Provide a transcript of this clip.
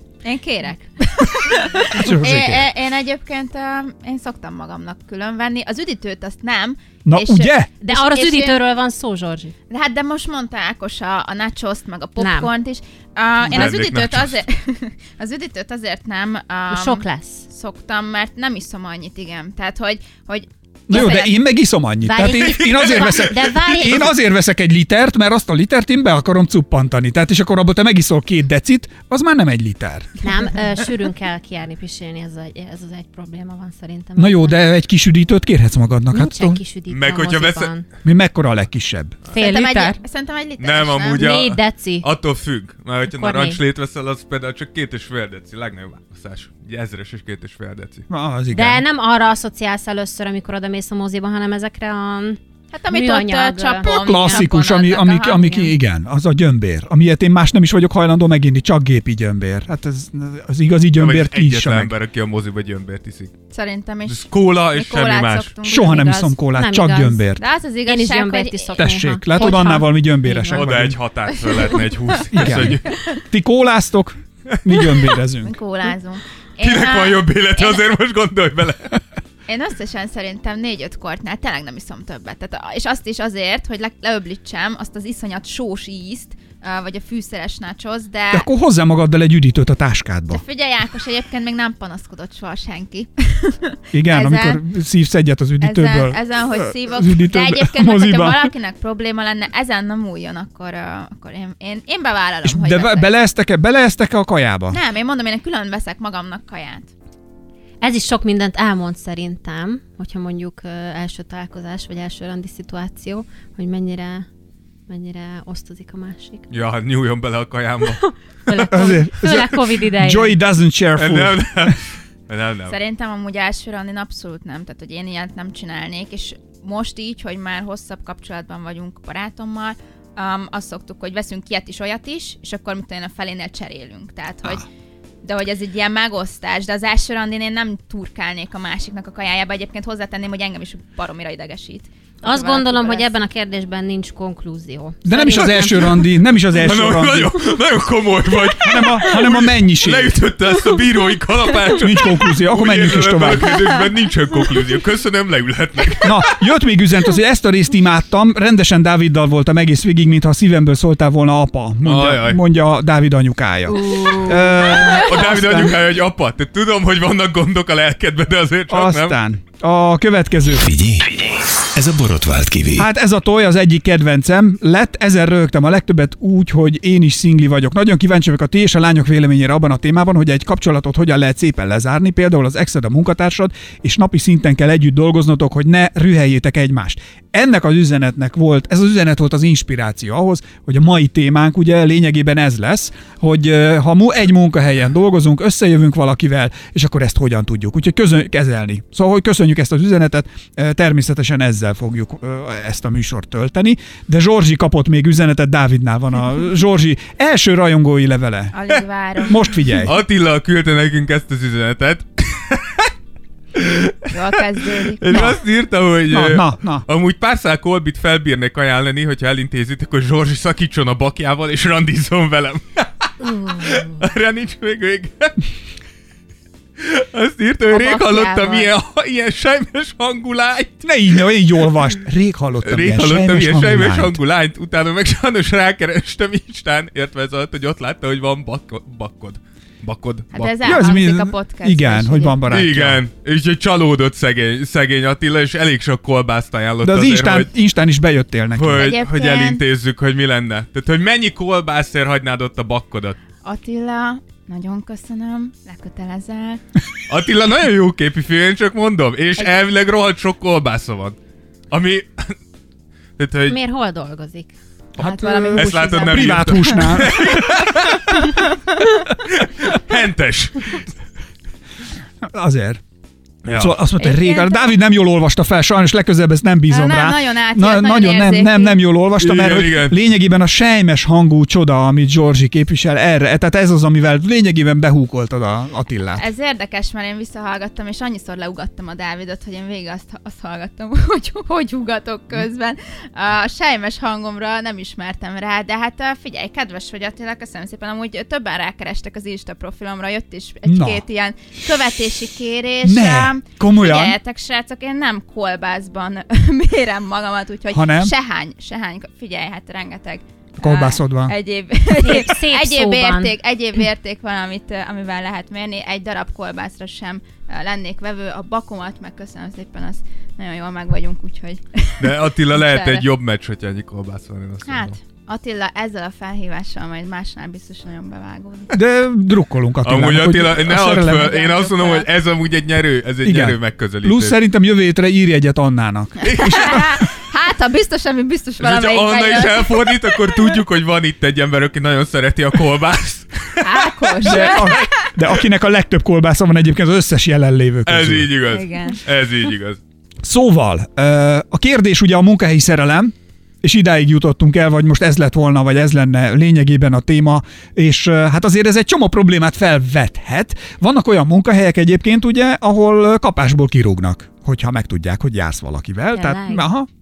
Én kérek. Hát csak azért Én, kérem. én- én egyébként öm, én szoktam magamnak külön venni. Az üdítőt azt nem. Na és- ugye? De arra az és én- üdítőről van szó, Zsorzsi. De hát de most mondta Ákos a, a nachoszt, meg a Nem. popcornt is. Uh, én az Vennék üdítőt, nachoszt. azért, az üdítőt azért nem um, Most Sok lesz. szoktam, mert nem iszom annyit, igen. Tehát, hogy, hogy Na jó, de kifeje- én meg iszom annyit. Várj, Tehát én, én, azért de- veszek, de várj, én azért veszek egy litert, mert azt a litert én be akarom cuppantani. Tehát és akkor abból te megiszol két decit, az már nem egy liter. Nem, ö, sűrűn kell kiárni pisilni, ez, a, ez az egy probléma van szerintem. Na jó, de egy kis üdítőt kérhetsz magadnak. Hát Nincsen tudom, kis üdítő Meg a hogyha moziban. mi mekkora a legkisebb? Fél liter? Egy, szerintem egy liter. Nem, amúgy a... Négy deci. Attól függ, mert ha Akkor narancslét veszel, az például csak két és fél deci, legnagyobb változás. Ugye ezres és két és fél deci. Na, az igen. De nem arra asszociálsz először, amikor oda mész a moziba, hanem ezekre a... Hát amit Műanyag, ott ö, csapom. A Hát klasszikus, ami, csapon ami, adnak, aha, ami, igen. ami igen, az a gyömbér. Amiért én más nem is vagyok hajlandó meginni, csak gépi gyömbér. Hát ez, az igazi Vagy gyömbér ki is egyetlen meg. ember, aki a moziba gyömbért iszik. Szerintem is. Ez kóla és Mi kólát semmi más. szoktunk, Soha nem igaz? iszom kólát, Nem csak igaz. gyömbér. De az az Én is igazság, gyömbért hogy iszok néha. Tessék, látod, Hogyha. annál valami gyömbéresek Így Oda vagyunk. egy hatás föl lehetne egy húsz. Igen. Ti kóláztok, mi mi gyömbérezünk. kólázunk. Én, Kinek a- van jobb élete, én- azért most gondolj bele. Én összesen szerintem négy-öt kortnál tényleg nem iszom többet. Tehát, a- és azt is azért, hogy le, leöblítsem azt az iszonyat sós ízt, ö, vagy a fűszeres nácsoz, de... De akkor hozzá magaddal egy üdítőt a de táskádba. figyelj, Ákos, egyébként még nem panaszkodott soha senki. Igen, ezen- amikor szívsz egyet az üdítőből. Ezen, ezen, hogy szívok. Az De üdítőből egyébként, a meg, hogyha moziban. valakinek probléma lenne, ezen nem újjon, akkor, ö, akkor én, én, én bevállalom, És hogy de veszek. be- beleeztek-e, beleeztek-e a kajába? Nem, én mondom, én külön veszek magamnak kaját. Ez is sok mindent elmond szerintem, hogyha mondjuk ö, első találkozás, vagy első randi szituáció, hogy mennyire mennyire osztozik a másik. Ja, hát nyúljon bele a kajámba. Főleg, Azért- főleg Covid idején. Joy doesn't share Nem, nem, food. nem. nem. Szerintem amúgy elsőre én abszolút nem, tehát hogy én ilyet nem csinálnék, és most így, hogy már hosszabb kapcsolatban vagyunk barátommal, um, azt szoktuk, hogy veszünk ilyet is, olyat is, és akkor mit tudom én, a felénél cserélünk. Tehát, hogy Ah. de hogy ez egy ilyen megosztás, de az első randin én nem turkálnék a másiknak a kajájába. Egyébként hozzátenném, hogy engem is baromira idegesít. Azt Hogyha valaki gondolom, hogy belesz- ebben a kérdésben nincs konklúzió. De nem is az Szerintem- első randi, nem is az első Nagyon, randi, nagyon, nagyon komoly vagy. hanem a, hanem a mennyiség. Leütötte ezt a bírói kalapácsot. Nincs konklúzió, akkor Úgy menjünk is érzem, tovább. ebben A kérdésben nincsen konklúzió. Köszönöm, leülhetnek. Na, jött még üzenet, az, hogy ezt a részt imádtam, rendesen Dáviddal voltam egész végig, mintha a szívemből szóltál volna apa, Ajaj. mondja, mondja Dávid anyukája. Ö, A Dávid anyukája, hogy apa, te tudom, hogy vannak gondok a lelkedben, de azért csak nem. Aztán a következő. Figyelj! Ez a borotvált kivé. Hát ez a toj az egyik kedvencem lett, ezen rögtem a legtöbbet úgy, hogy én is szingli vagyok. Nagyon kíváncsi vagyok a ti és a lányok véleményére abban a témában, hogy egy kapcsolatot hogyan lehet szépen lezárni, például az exed a munkatársad, és napi szinten kell együtt dolgoznotok, hogy ne rüheljétek egymást. ennek az üzenetnek volt, ez az üzenet volt az inspiráció ahhoz, hogy a mai témánk ugye lényegében ez lesz, hogy ö, ha mu egy munkahelyen dolgozunk, összejövünk valakivel, és akkor ezt hogyan tudjuk. Úgyhogy közön, kezelni. Szóval, hogy köszönjük ezt az üzenetet, ö, természetesen ezzel fogjuk ö, ezt a műsort tölteni, de Zsorzsi kapott még üzenetet, Dávidnál van a Zsorzsi első rajongói levele. Alig várom. Most figyelj! Attila küldte nekünk ezt az üzenetet, Jól kezdődik. és azt írta, hogy Na, ö, na, na. amúgy pár szál kolbit felbírnék ajánlani, hogyha elintézitek, akkor Zsorzsi szakítson a bakjával, és randizzon velem. Arra nincs még vége. Azt írta, hogy A rég hallottam bakjával. ilyen, ilyen sejmes hangulányt. Ne így, ne így olvast. Rég hallottam Rég ilyen hallottam sejmes ilyen sejmes hangulányt. hangulányt, utána meg sajnos rákerestem Instán, értve ez alatt, hogy ott látta, hogy van bak- bakkod. Bakod. Hát bak- ez Ja, ez mi- elhangzik a podcast. Igen, hogy van barátja. Igen, és egy csalódott szegény, szegény Attila, és elég sok kolbászt ajánlott De az azért, Instán, hogy, Instán is bejöttél neki. hogy, Egyébként- hogy elintézzük, hogy mi lenne. Tehát, hogy mennyi kolbászért hagynád ott a bakkodat. Attila, nagyon köszönöm, lekötelezel. Attila nagyon jó képi film, én csak mondom, és elvileg rohadt sok kolbásza van. Ami... Tehát, hogy... Miért hol dolgozik? Hát, hát valami ö, Ezt látod, húsüzem. nem Privát írta. húsnál. Hentes! Azért. Ja. Szóval azt mondta, hogy rég, Egyébként- Dávid nem jól olvasta fel, sajnos legközelebb ezt nem bízom Nem, rá. nagyon átjött, nagyon nem, érzékeny. nem, nem jól olvasta, mert Igen, hogy igen. lényegében a sejmes hangú csoda, amit Zsorzsi képvisel erre, tehát ez az, amivel lényegében behúkoltad a Attillát. Ez érdekes, mert én visszahallgattam, és annyiszor leugattam a Dávidot, hogy én végig azt, azt hallgattam, hogy hogy ugatok közben. A sejmes hangomra nem ismertem rá, de hát ah, figyelj, kedves vagy Attila, köszönöm szépen. Amúgy többen rákerestek az Insta profilomra, jött is egy-két Na. ilyen követési kérés. Ne, rám. komolyan? Figyeljetek, srácok, én nem kolbászban mérem magamat, úgyhogy Ha nem? sehány, sehány, figyelj, hát rengeteg Kolbászod van. ah, Egyéb, egyéb, szép egyéb, szóban. érték, egyéb érték van, amit, eh, amivel lehet mérni. Egy darab kolbászra sem eh, lennék vevő. A bakomat megköszönöm szépen, az nagyon jól meg vagyunk, úgyhogy... De Attila lehet Tisztelek. egy jobb meccs, hogyha ennyi kolbász van, én azt mondom. Hát, Attila, ezzel a felhívással majd másnál biztos nagyon bevágódik. De drukkolunk Attilának. Amúgy hogy Attila, a ne add szerelem- föl, én azt mondom, hogy ez amúgy egy nyerő, ez egy Igen. nyerő megközelítés. Plusz szerintem jövő hétre írj egyet Annának. Hát, ha biztos, ami biztos És hogyha valamelyik Anna is bejön. elfordít, akkor tudjuk, hogy van itt egy ember, aki nagyon szereti a kolbászt. Ákos. De, a, de akinek a legtöbb kolbásza van egyébként az összes jelenlévő közül. Ez így igaz. Igen. Ez így igaz. Szóval, ö, a kérdés ugye a munkahelyi szerelem, és idáig jutottunk el, vagy most ez lett volna, vagy ez lenne lényegében a téma, és ö, hát azért ez egy csomó problémát felvethet. Vannak olyan munkahelyek egyébként, ugye, ahol ö, kapásból kirúgnak, hogyha megtudják, hogy jársz valakivel. Tényleg? Tehát, aha.